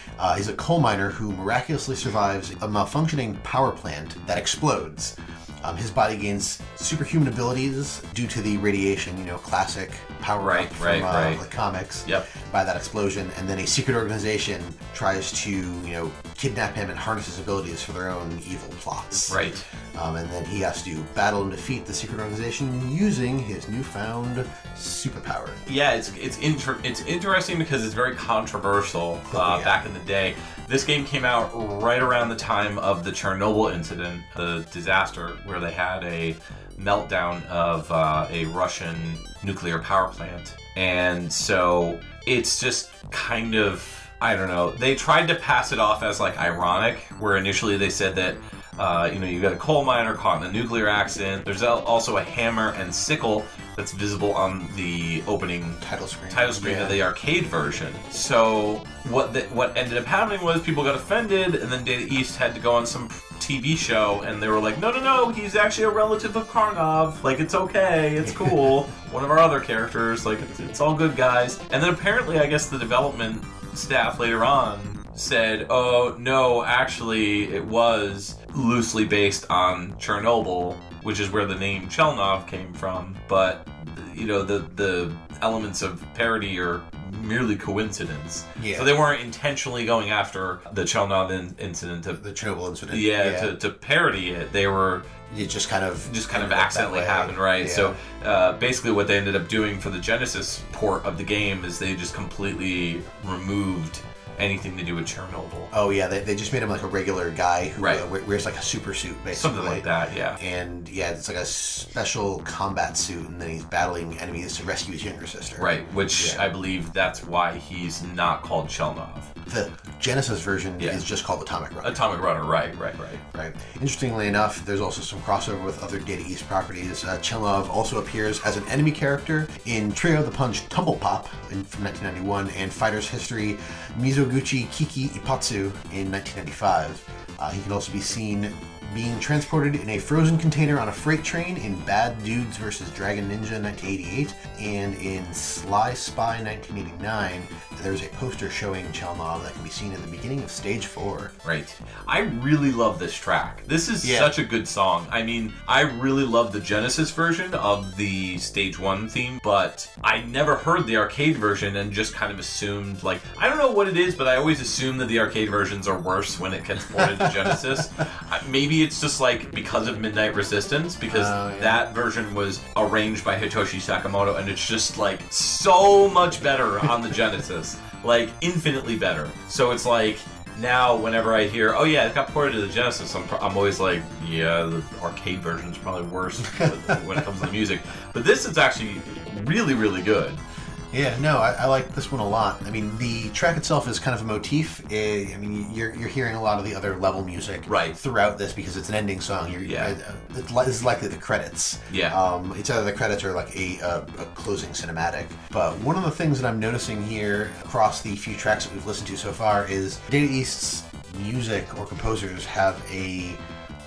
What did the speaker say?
Uh, he's a coal miner who miraculously survives a malfunctioning power plant that explodes. Um, his body gains superhuman abilities due to the radiation, you know, classic power Right, up from right, uh, right. the comics Yep. by that explosion. And then a secret organization tries to, you know, kidnap him and harness his abilities for their own evil plots. Right. Um, and then he has to battle and defeat the secret organization using his newfound superpower. Yeah, it's it's inter- it's interesting because it's very controversial uh, Oh, yeah. back in the day. This game came out right around the time of the Chernobyl incident, the disaster where they had a meltdown of uh, a Russian nuclear power plant, and so it's just kind of I don't know. They tried to pass it off as like ironic, where initially they said that. Uh, you know, you got a coal miner caught in a nuclear accident. There's al- also a hammer and sickle that's visible on the opening Title screen. title screen Yeah. of the arcade version. So what the, what ended up happening was people got offended, and then Data East had to go on some TV show, and they were like, "No, no, no, he's actually a relative of Karnov. Like, it's okay, it's cool. One of our other characters. Like, it's, it's all good, guys." And then apparently, I guess the development staff later on said, "Oh no, actually, it was loosely based on Chernobyl, which is where the name Chelnov came from, but." you know the the elements of parody are merely coincidence. Yeah. So they weren't intentionally going after the Chelnov in, incident to the Chernobyl incident. yeah, To, to parody it. They were it just kind of just kind of accidentally happened, right? Yeah. So uh, basically, what they ended up doing for the Genesis port of the game is they just completely removed anything to do with Chernobyl. Oh yeah, they, they just made him like a regular guy who Right. uh, wears like a super suit, basically. Something like that, yeah. And yeah, it's like a special combat suit, and then he's battling enemies to rescue his younger sister. Right, which Yeah. I believe that's why he's not called Chelnov. The Genesis version Yeah. is just called Atomic Runner. Atomic Runner, right, right, right. Right. Interestingly enough, there's also some crossover with other Data East properties. Uh, Chelnov also appears as an enemy character in Trio the Punch Tumble Pop in, from 1991 and Fighter's History Mizoguchi Kiki Ippatsu in 1995. Uh, he can also be seen being transported in a frozen container on a freight train in Bad Dudes vs. Dragon Ninja 1988 and in Sly Spy 1989. There's a poster showing Chelnov that can be seen in the beginning of Stage 4. Right. I really love this track. This is Yeah. such a good song. I mean, I really love the Genesis version of the Stage 1 theme, but I never heard the arcade version and just kind of assumed, like, I don't know what it is, but I always assume that the arcade versions are worse when it gets ported to Genesis. Maybe it's just like because of Midnight Resistance, because Oh, yeah. that version was arranged by Hitoshi Sakamoto, and it's just like so much better on the Genesis, like infinitely better. So it's like now, whenever I hear, "Oh yeah, it got ported to the Genesis," I'm, I'm always like, "Yeah, the arcade version is probably worse when it comes to the music." But this is actually really, really good. Yeah, no, I, I like this one a lot. I mean, the track itself is kind of a motif. Eh, I mean, you're, you're hearing a lot of the other level music Right. throughout this because it's an ending song. You're, Yeah. uh, it's is likely the credits. Yeah. Um, it's either the credits or like a, a, a closing cinematic. But one of the things that I'm noticing here across the few tracks that we've listened to so far is Data East's music or composers have a